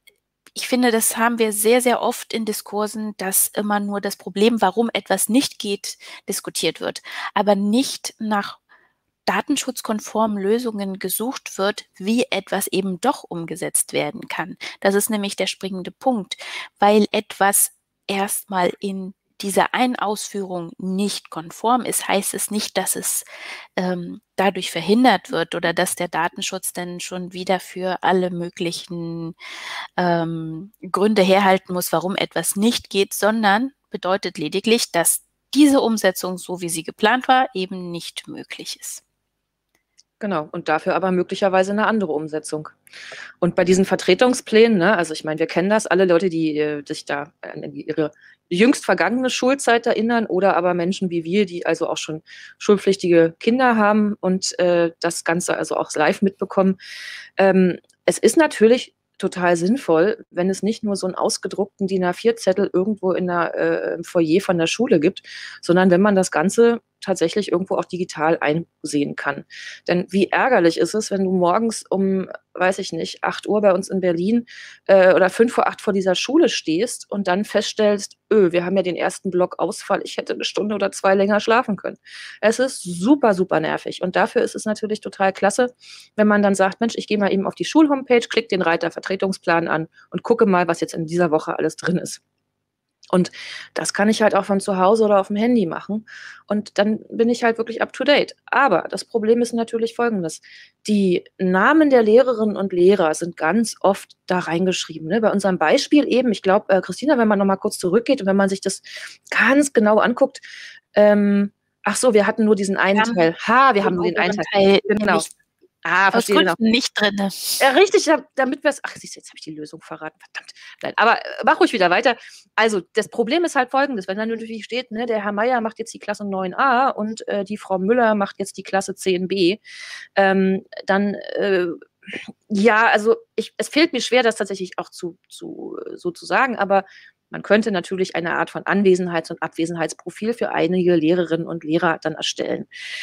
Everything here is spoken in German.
ich finde, das haben wir sehr, sehr oft in Diskursen, dass immer nur das Problem, warum etwas nicht geht, diskutiert wird, aber nicht nach datenschutzkonformen Lösungen gesucht wird, wie etwas eben doch umgesetzt werden kann. Das ist nämlich der springende Punkt, weil etwas erstmal in dieser Einausführung nicht konform ist, heißt es nicht, dass es ähm, dadurch verhindert wird oder dass der Datenschutz dann schon wieder für alle möglichen ähm, Gründe herhalten muss, warum etwas nicht geht, sondern bedeutet lediglich, dass diese Umsetzung, so wie sie geplant war, eben nicht möglich ist. Genau, und dafür aber möglicherweise eine andere Umsetzung. Und bei diesen Vertretungsplänen, ne, also ich meine, wir kennen das, alle Leute, die äh, sich da an ihre jüngst vergangene Schulzeit erinnern oder aber Menschen wie wir, die also auch schon schulpflichtige Kinder haben und äh, das Ganze also auch live mitbekommen. Ähm, es ist natürlich total sinnvoll, wenn es nicht nur so einen ausgedruckten DIN A4-Zettel irgendwo in der, äh, im Foyer von der Schule gibt, sondern wenn man das Ganze tatsächlich irgendwo auch digital einsehen kann. Denn wie ärgerlich ist es, wenn du morgens um, weiß ich nicht, 8 Uhr bei uns in Berlin äh, oder 5 vor 8 vor dieser Schule stehst und dann feststellst, öh, wir haben ja den ersten Block Ausfall, ich hätte eine Stunde oder zwei länger schlafen können. Es ist super, super nervig. Und dafür ist es natürlich total klasse, wenn man dann sagt, Mensch, ich gehe mal eben auf die Schulhomepage, klick den Reiter Vertretungsplan an und gucke mal, was jetzt in dieser Woche alles drin ist. Und das kann ich halt auch von zu Hause oder auf dem Handy machen. Und dann bin ich halt wirklich up to date. Aber das Problem ist natürlich folgendes. Die Namen der Lehrerinnen und Lehrer sind ganz oft da reingeschrieben. Ne? Bei unserem Beispiel eben, ich glaube, äh, Christina, wenn man nochmal kurz zurückgeht und wenn man sich das ganz genau anguckt, ähm, ach so, wir hatten nur diesen einen Teil. Ha, wir haben nur den einen Teil. Genau. Ah, verstehe genau. nicht drin. Ja, richtig, damit wir es. Ach, siehst du, jetzt habe ich die Lösung verraten. Verdammt. Nein, aber äh, mach ruhig wieder weiter. Also, das Problem ist halt folgendes: Wenn dann natürlich steht, ne, der Herr Meier macht jetzt die Klasse 9a und äh, die Frau Müller macht jetzt die Klasse 10b, ähm, dann. Äh, ja, also ich, es fehlt mir schwer, das tatsächlich auch zu, zu so zu sagen, aber man könnte natürlich eine Art von Anwesenheits- und Abwesenheitsprofil für einige Lehrerinnen und Lehrer dann erstellen.